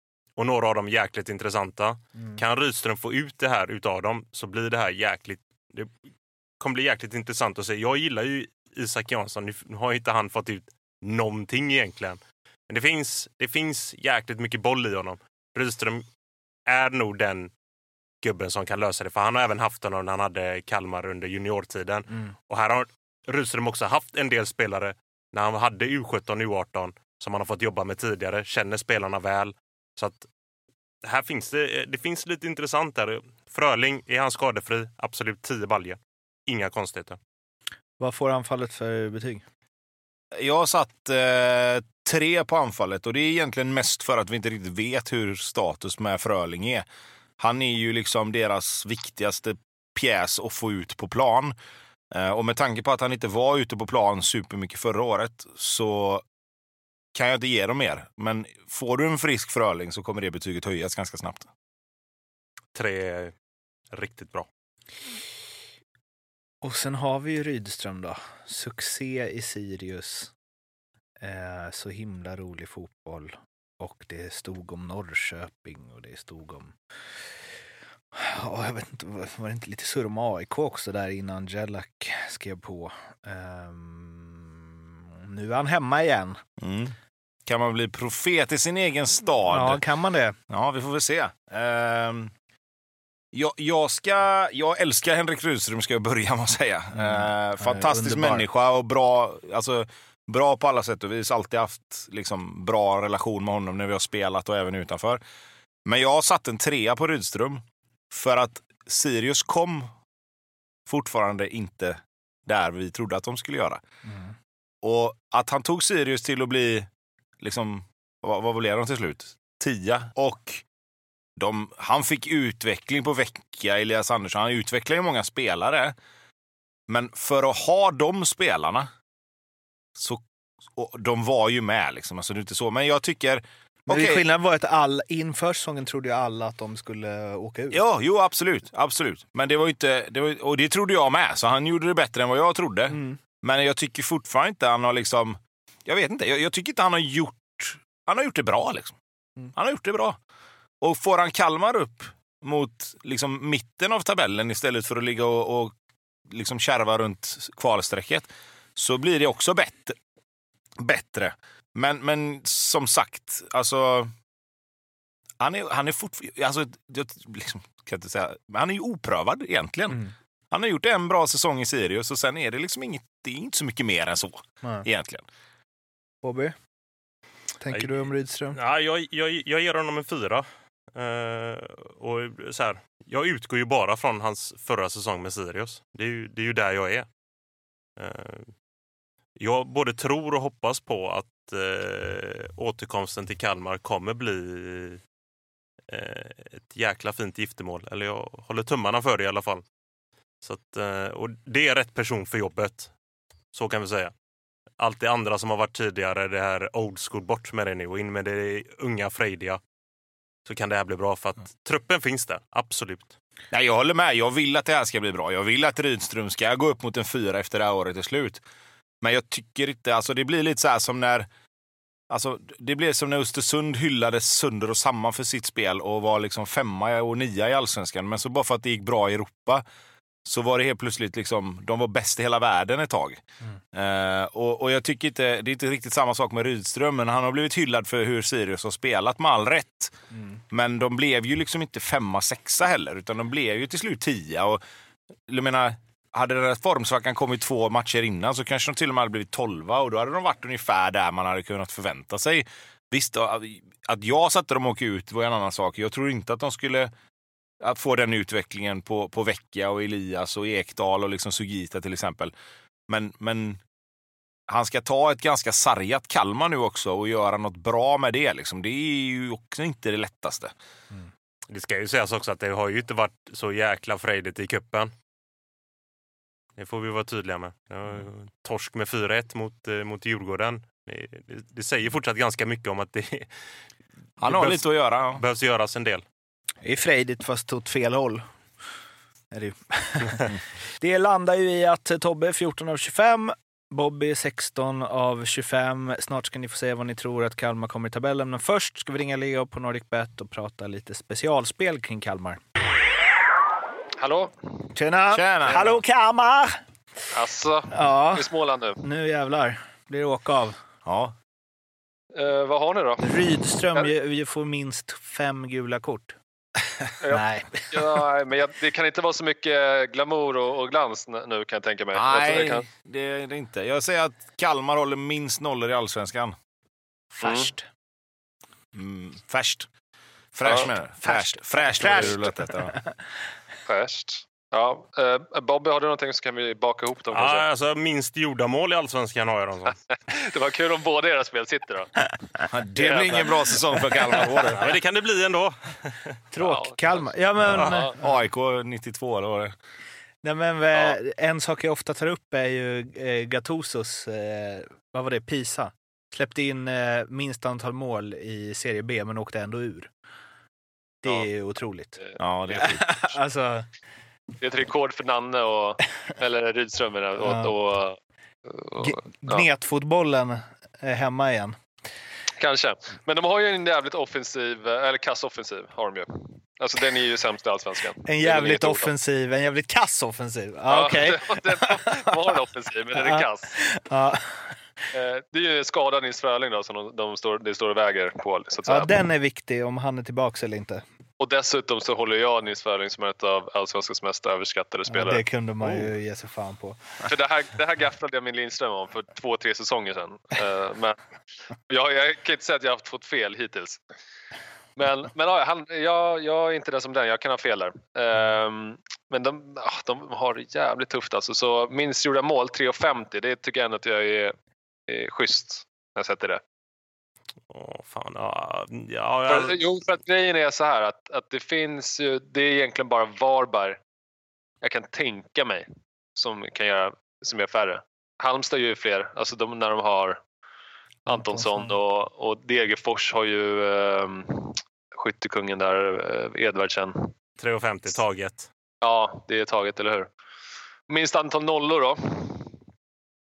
och några av dem jäkligt intressanta. Mm. Kan Rydström få ut det här utav dem så blir det här jäkligt... Det kommer bli jäkligt intressant att se. Jag gillar ju Isak Jansson. Nu har ju inte han fått ut någonting egentligen. Men det finns, det finns jäkligt mycket boll i honom. Rydström är nog den gubben som kan lösa det. För han har även haft honom när han hade Kalmar under juniortiden. Mm. Och här har Rydström också haft en del spelare när han hade U17 och U18 som han har fått jobba med tidigare, känner spelarna väl. Så att här finns det, det finns lite intressant där. Fröling, är han skadefri? Absolut 10 baljer. Inga konstigheter. Vad får anfallet för betyg? Jag har satt eh, tre på anfallet och det är egentligen mest för att vi inte riktigt vet hur status med Fröling är. Han är ju liksom deras viktigaste pjäs att få ut på plan. Eh, och med tanke på att han inte var ute på plan supermycket förra året så kan jag inte ge dem mer. Men får du en frisk Fröling så kommer det betyget höjas ganska snabbt. tre är riktigt bra. Och sen har vi ju Rydström då. Succé i Sirius. Eh, så himla rolig fotboll. Och det stod om Norrköping och det stod om... Ja, jag vet inte, var det inte lite surr om AIK också där innan Jellak skrev på? Ehm, nu är han hemma igen. Mm. Kan man bli profet i sin egen stad? Ja, kan man det? Ja, vi får väl se. Ehm, jag, jag, ska, jag älskar Henrik Rydström, ska jag börja med att säga. Mm. Ehm, fantastisk underbar. människa och bra, alltså, bra på alla sätt och vis. Alltid haft liksom, bra relation med honom när vi har spelat och även utanför. Men jag har satt en trea på Rydström för att Sirius kom fortfarande inte där vi trodde att de skulle göra. Mm. Och att han tog Sirius till att bli, liksom, vad, vad blev de till slut? Tia. Och de, han fick utveckling på vecka, Elias Andersson. Han utvecklade ju många spelare. Men för att ha de spelarna, så, de var ju med liksom. Alltså det är inte så. Men jag tycker, Men okej. skillnaden var att all, inför säsongen trodde ju alla att de skulle åka ut. Ja, jo absolut, absolut. Men det var inte, det var, och det trodde jag med. Så han gjorde det bättre än vad jag trodde. Mm. Men jag tycker fortfarande inte han har liksom... Jag vet inte, jag, jag tycker inte han har gjort... Han har gjort det bra liksom. Mm. Han har gjort det bra. Och får han Kalmar upp mot liksom mitten av tabellen istället för att ligga och, och liksom kärva runt kvalstrecket så blir det också bättre. bättre. Men, men som sagt, alltså... Han är, han är fortfarande... Alltså, jag liksom, kan inte säga, men han är ju oprövad egentligen. Mm. Han har gjort en bra säsong i Sirius och sen är det liksom inget, det är inte så mycket mer än så Nej. egentligen. Bobby? Tänker du om Rydström? Ja, jag, jag, jag ger honom en fyra. Uh, och så här, jag utgår ju bara från hans förra säsong med Sirius. Det är ju, det är ju där jag är. Uh, jag både tror och hoppas på att uh, återkomsten till Kalmar kommer bli ett jäkla fint giftermål. Eller jag håller tummarna för det i alla fall. Så att, och det är rätt person för jobbet. Så kan vi säga. Allt det andra som har varit tidigare, det här old school, bort med det nu och in med det unga frejdiga. Så kan det här bli bra för att truppen finns där, absolut. Nej, jag håller med. Jag vill att det här ska bli bra. Jag vill att Rydström ska gå upp mot en fyra efter det här året är slut. Men jag tycker inte... Alltså det blir lite så här som när... Alltså, det blev som när Östersund hyllades sönder och samman för sitt spel och var liksom femma och nia i allsvenskan. Men så bara för att det gick bra i Europa så var det helt plötsligt liksom, de var bäst i hela världen ett tag. Eh, och, och jag tycker inte, det är inte riktigt samma sak med Rydström, men han har blivit hyllad för hur Sirius har spelat med all rätt. Men de blev ju liksom inte femma, sexa heller, utan de blev ju till slut tia. Och, jag menar, hade den här formsvackan kommit två matcher innan så kanske de till och med hade blivit tolva och då hade de varit ungefär där man hade kunnat förvänta sig. Visst, att jag satte dem att åka ut var en annan sak. Jag tror inte att de skulle att få den utvecklingen på, på Vecchia och Elias och Ekdal och liksom Sugita till exempel. Men, men han ska ta ett ganska sargat Kalmar nu också och göra något bra med det. Liksom. Det är ju också inte det lättaste. Det ska ju sägas också att det har ju inte varit så jäkla frejdigt i kuppen. Det får vi vara tydliga med. Ju Torsk med 4-1 mot, eh, mot Djurgården. Det, det, det säger fortsatt ganska mycket om att det, Han har behövs, lite att göra. ja. behövs göras en del. Det är frejdigt fast åt fel håll. Är det, ju. det landar ju i att Tobbe är 14 av 25, Bobby är 16 av 25. Snart ska ni få se vad ni tror att Kalmar kommer i tabellen. Men först ska vi ringa Leo på NordicBet och prata lite specialspel kring Kalmar. Hallå? Tjena! Tjena. Hallå Kalmar! Alltså, Ja, i Småland nu. nu jävlar blir det åka av. Ja. Eh, vad har ni då? Rydström ju får minst fem gula kort. Ja. Nej. Ja, men jag, det kan inte vara så mycket glamour och, och glans nu kan jag tänka mig. Jag Nej, det kan, det är det inte. Jag säger att Kalmar håller minst nollor i allsvenskan. Först. Mm, färskt. Fräscht Ja. menar du? Fräscht. Fräscht du lät efter. Ja. Ja, eh, Bobby, har du någonting så kan vi baka ihop dem Ja, kanske. alltså, minst gjorda mål i Allsvenskan har jag dem som. Det var kul om båda era spel sitter då. Det blir ingen bra säsong för Kalmar. Ja, men det kan det bli ändå. Tråk. Ja. Kalmar. Ja, men, Ja. AIK 92, eller var det? nej, men eh, En sak jag ofta tar upp är ju eh, Gattusos, eh, vad var det, Pisa. Släppte in eh, minst antal mål i Serie B men åkte ändå ur. Det Ja. är ju otroligt. Ja, det är. Alltså, Det är ett rekord för Nanne och, eller Rydström menar jag, Ja. och, och, och, gnetfotbollen är hemma igen. Kanske. Men de har ju en jävligt offensiv, eller kass offensiv har de ju. Alltså den är ju sämst i Allsvenskan. En jävligt offensiv, en jävligt kass offensiv. Ja, Ja, okej. den- de har en offensiv, men den är kass. Ja. Eh, Det är ju skadad Nils Fröling då som de, de står, det står och väger på. Så att säga. ja, den är viktig om han är tillbaka eller inte. Och dessutom så håller jag Nils Fröling som ett av Allsvenskans mest överskattade Ja, spelare. det kunde man ju ge sig fan på. För det här, det här gafflade jag med Lindström om för två, tre säsonger sedan. Eh, Men jag, jag kan inte säga att jag har fått fel hittills. Men, men ja, han, jag, jag är inte den som den, jag kan ha fel där. Ehm, Men de, ah, de har det jävligt tufft alltså. Så minst gjorda mål, 3,50, det tycker jag ändå att jag är, är schysst när jag sätter det. Åh, fan. Ja, ja, För, jag, jo, för att grejen är så här att, att det finns ju, det är egentligen bara Varberg jag kan tänka mig som kan göra, som är färre. Halmstad gör ju fler, alltså de, när de har Antonsson och, och Degerfors har ju um, skyttekungen där, uh, Edvardsen. 3,50 taget. Ja, det är taget, eller hur? Minst antal nollor då.